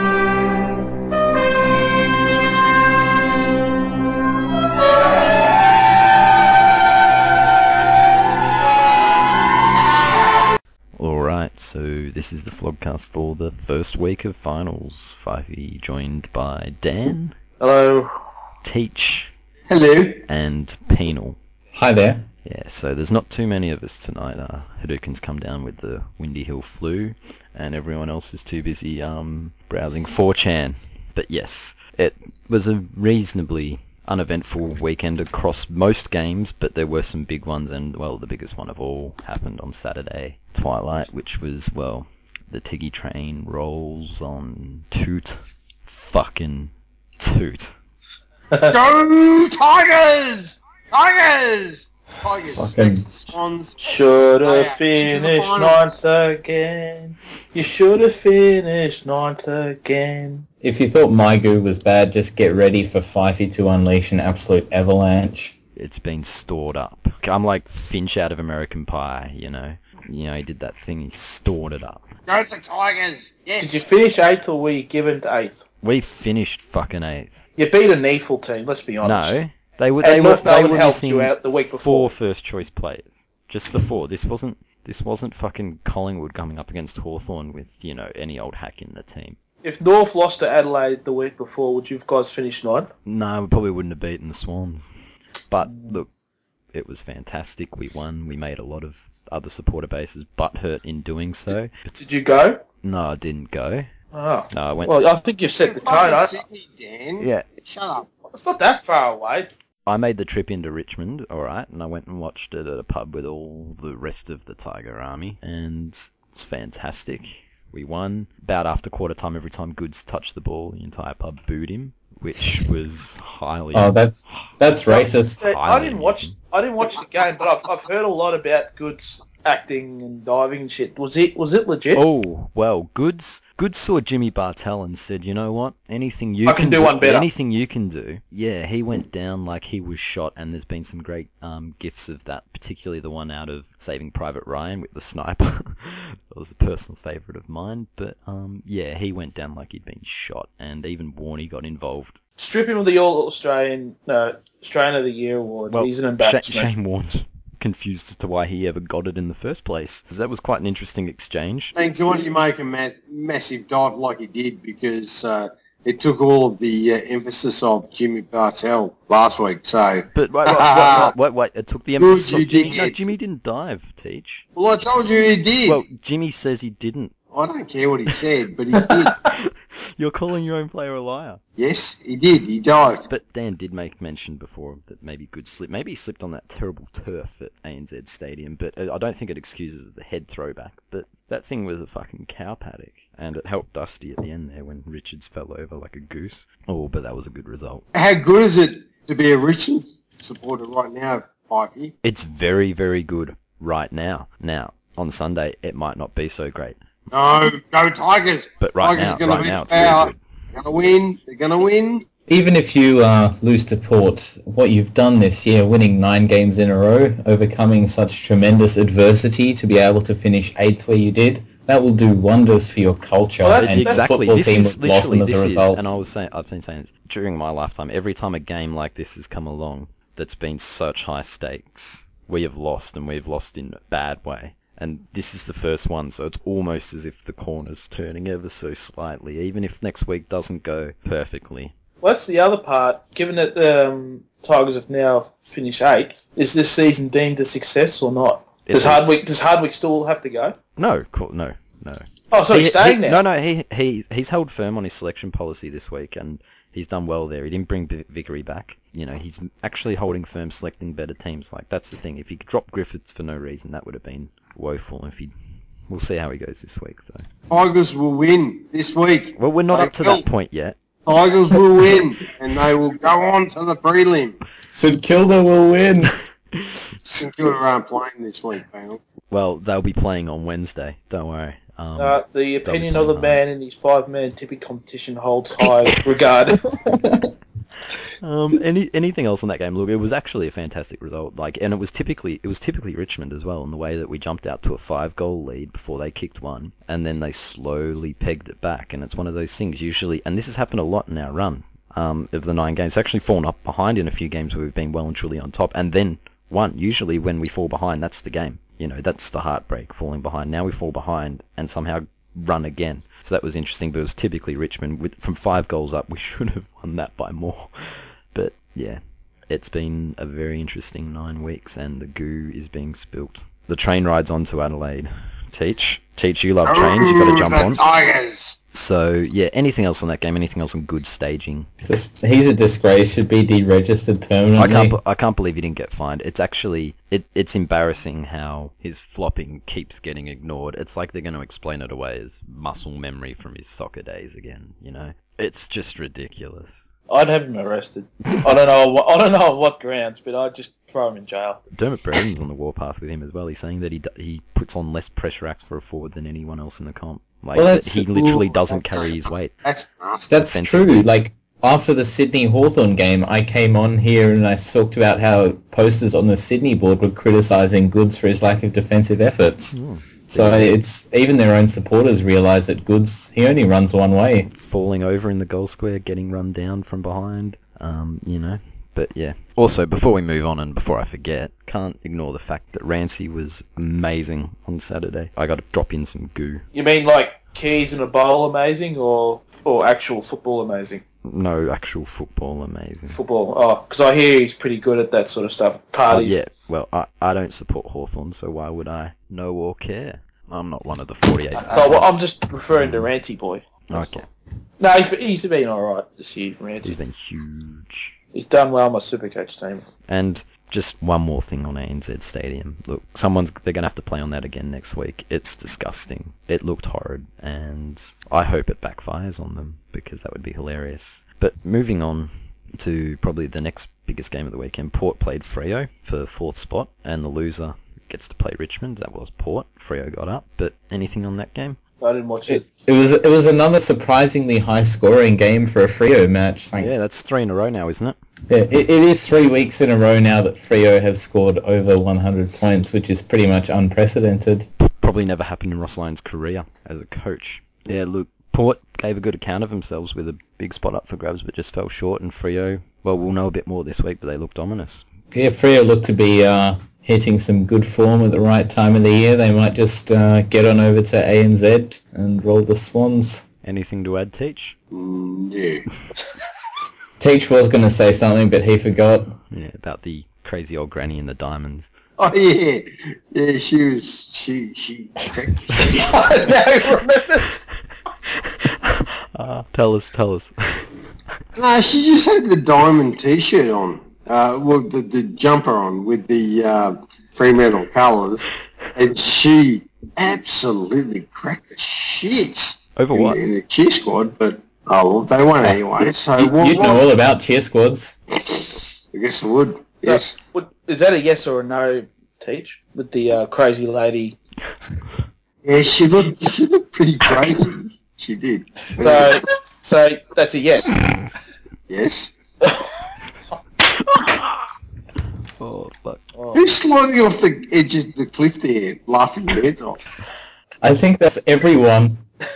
Alright, so this is the Flogcast for the first week of finals. Fifey joined by Dan, Hello. Teach, Hello. and Penal. Hi there. Yeah, so there's not too many of us tonight. Uh, Hadouken's come down with the Windy Hill flu, and everyone else is too busy um, browsing 4chan. But yes, it was a reasonably uneventful weekend across most games, but there were some big ones, and well, the biggest one of all happened on Saturday, Twilight, which was, well, the Tiggy train rolls on toot, fucking toot. Go Tigers! Tigers! Tigers, Fucking- Spectres, Swans. Should've Oh, Yeah, finished to the ninth again. You should've finished ninth again. If you thought my goo was bad, just get ready for Fifey to unleash an absolute avalanche. it's been stored up. I'm like Finch out of American Pie, you know. You know, he did that thing, he stored it up. Go the Tigers! Yes! Did you finish eighth or were you given to eighth? We finished fucking eighth. You beat an evil team, let's be honest. No, they were And they were North they Melbourne were helped you missing out the week four before. first choice players. Just the four. This wasn't this wasn't fucking Collingwood coming up against Hawthorn with you know any old hack in the team. If North lost to Adelaide the week before, would you have guys finished ninth? No, we probably wouldn't have beaten the Swans. But look, it was fantastic. We won. We made a lot of other supporter bases butthurt in doing so. Did you go? No, I didn't go. Oh. No, I went. Well, I think you've set the tone. I, Fucking Sydney, Dan. yeah, Shut up. it's not that far away. I made the trip into Richmond, all right, and I went and watched it at a pub with all the rest of the Tiger Army, and it's fantastic. We won. About after quarter time, every time Goods touched the ball, the entire pub booed him, which was highly. Oh, that's that's racist. Hey, I didn't Highland, watch. isn't I didn't watch the game, but I've, I've heard a lot about Goods acting and diving and shit. Was it was it legit? Oh well, Goods. Goods saw Jimmy Bartell and said, "You know what? Anything you I can, can do one better." Anything you can do." Yeah, he went down like he was shot, and there's been some great um, gifs of that, particularly the one out of Saving Private Ryan with the sniper. that was a personal favourite of mine, but um, yeah, he went down like he'd been shot, and even Warney got involved. Strip him of the All Australian no, Australian of the Year award. Well, He's an Sha- embarrassment. Shane Warne's confused as to why he ever got it in the first place. 'Cause That was quite an interesting exchange. And do you want to make a ma- massive dive like he did because uh, it took all of the uh, emphasis of Jimmy Bartell last week. So, But wait, wait, wait, wait, wait, it took the emphasis you off Jimmy. did No, it. Jimmy didn't dive, Teach. well, I told you he did. Well, Jimmy says he didn't. I don't care what he said, but he did. You're calling your own player a liar. yes, he did. He dived. But Dan did make mention before that maybe good slip. Maybe he slipped on that terrible turf at ANZ Stadium, but uh, I I don't think it excuses the head throwback. But that thing was a fucking cow paddock, and it helped Dusty at the end there when Richards fell over like a goose. Oh, but that was a good result. How good is it to be a Richmond supporter right now, Fifey? It's very, very good right now. Now, on Sunday, it might not be so great, No, go Tigers. but right Tigers are now, gonna right be now, the it's very power. good. They're gonna win. They're gonna win. Even if you uh, lose to Port, what you've done this year, winning nine games in a row, overcoming such tremendous adversity to be able to finish eighth where you did, that will do wonders for your culture. Well, that's- and And that's- your exactly, football this team is has blossomed literally as this a is, result. and I was saying, I've been saying this during my lifetime. Every time a game like this has come along that's been such high stakes, we have lost, and we've lost in a bad way. And this is the first one, so it's almost as if the corner's turning ever so slightly, even if next week doesn't go perfectly. Well, that's the other part. Given that um, Tigers have now finished eighth, is this season deemed a success or not? It's Does a- Hardwick does Hardwick still have to go? No, cool, no, no. Oh, so He- he's staying he- now. No, no, he he he's held firm on his selection policy this week, and he's done well there. He didn't bring B- Vickery back. You know, he's actually holding firm, selecting better teams. Like that's the thing. If he dropped Griffiths for no reason, that would have been woeful. If he, we'll see how he goes this week though. Tigers will win this week. Well, we're not They up to will. that point yet. Tigers will win, and they will go on to the prelim. St Kilda will win. St Kilda aren't uh, playing this week, panel. Well, they'll be playing on Wednesday. Don't worry. Um, Uh, the be opinion of the fine, man in his five-man tippy competition holds high regard. Um, any anything else on that game? Look, it was actually a fantastic result. Like, and it was typically it was typically Richmond as well in the way that we jumped out to a five goal lead before they kicked one, and then they slowly pegged it back. And it's one of those things usually, and this has happened a lot in our run um, of the nine games. It's actually fallen up behind in a few games where we've been well and truly on top, and then won. Usually, when we fall behind, that's the game. You know, that's the heartbreak falling behind. Now we fall behind and somehow run again. So that was interesting, but it was typically Richmond with from five goals up. We should have won that by more. But yeah, it's been a very interesting nine weeks, and the goo is being spilt. The train rides on to Adelaide. Teach, teach, you love trains. You got to Ooh, jump the on. Tigers. So yeah, anything else on that game? Anything else on good staging? Just, he's a disgrace. Should be deregistered permanently. I can't, be- I can't believe he didn't get fined. It's actually, it, it's embarrassing how his flopping keeps getting ignored. It's like they're going to explain it away as muscle memory from his soccer days again. You know, it's just ridiculous. I'd have him arrested. I don't know. What, I don't know on what grounds, but I'd just throw him in jail. Dermot Brereton's on the warpath with him as well. He's saying that he d- he puts on less pressure acts for a forward than anyone else in the comp. Like Well, that that's- he literally ooh, doesn't that's- carry his weight. That's nasty. That's Defensively. true. Like after the Sydney Hawthorn game, I came on here and I talked about how posters on the Sydney board were criticising Goods for his lack of defensive efforts. So it's even their own supporters realise that Goods he only runs one way. Falling over in the goal square, getting run down from behind. Um, you know. But yeah. Also, before we move on and before I forget, can't ignore the fact that Rancy was amazing on Saturday. I got to drop in some goo. You mean like keys in a bowl, amazing, or or actual football, amazing? No actual football, amazing. Football. Oh, because I hear he's pretty good at that sort of stuff. Uh, Parties. yeah, well, I, I don't support Hawthorn, so why would I know or care? I'm not one of the 48. Oh, well, I'm just referring to Ranty boy. Okay. No, he's been, he's been all right this year, He's Ranty. been huge. He's done well on my Supercoach team. And just one more thing on ANZ Stadium. Look, someone's they're gonna have to play on that again next week. It's disgusting. It looked horrid, and I hope it backfires on them because that would be hilarious. But moving on to probably the next biggest game of the weekend, Port played Freo for fourth spot, and the loser gets to play Richmond. That was Port. Freo got up, but anything on that game? I didn't watch it. It, it was it was another surprisingly high scoring game for a Frio match. Like, Yeah, that's three in a row now, isn't it? Yeah, it, it is three weeks in a row now that Frio have scored over 100 points, which is pretty much unprecedented. probably never happened in Ross Lyon's career as a coach. Yeah, look, Port gave a good account of themselves with a big spot up for grabs, but just fell short. And Frio, well, we'll know a bit more this week, but they looked ominous. Yeah, Frio look to be uh, hitting some good form at the right time of the year. They might just uh, get on over to ANZ and roll the Swans. Anything to add, Teach? Mm, yeah. Teach was going to say something, but he forgot. Yeah, about the crazy old granny and the diamonds. Oh yeah. Yeah. She was. She. She. I know, remember? Ah, tell us, tell us. No, she just had the diamond T-shirt on, uh, well, the, the jumper on with the uh, Fremantle colours, and she absolutely cracked the shits Over in, what? the, in the cheer squad. But oh, well, they won anyway. So You, what, would know all about cheer squads. I guess I would. Yes. What- Is that a yes or a no, Teach? With the uh, crazy lady. Yeah, she looked. She looked pretty crazy. She did. So, so that's a yes. yes. Oh, fuck. Who's sliding off the edge of the cliff there, laughing your heads off? I think that's everyone.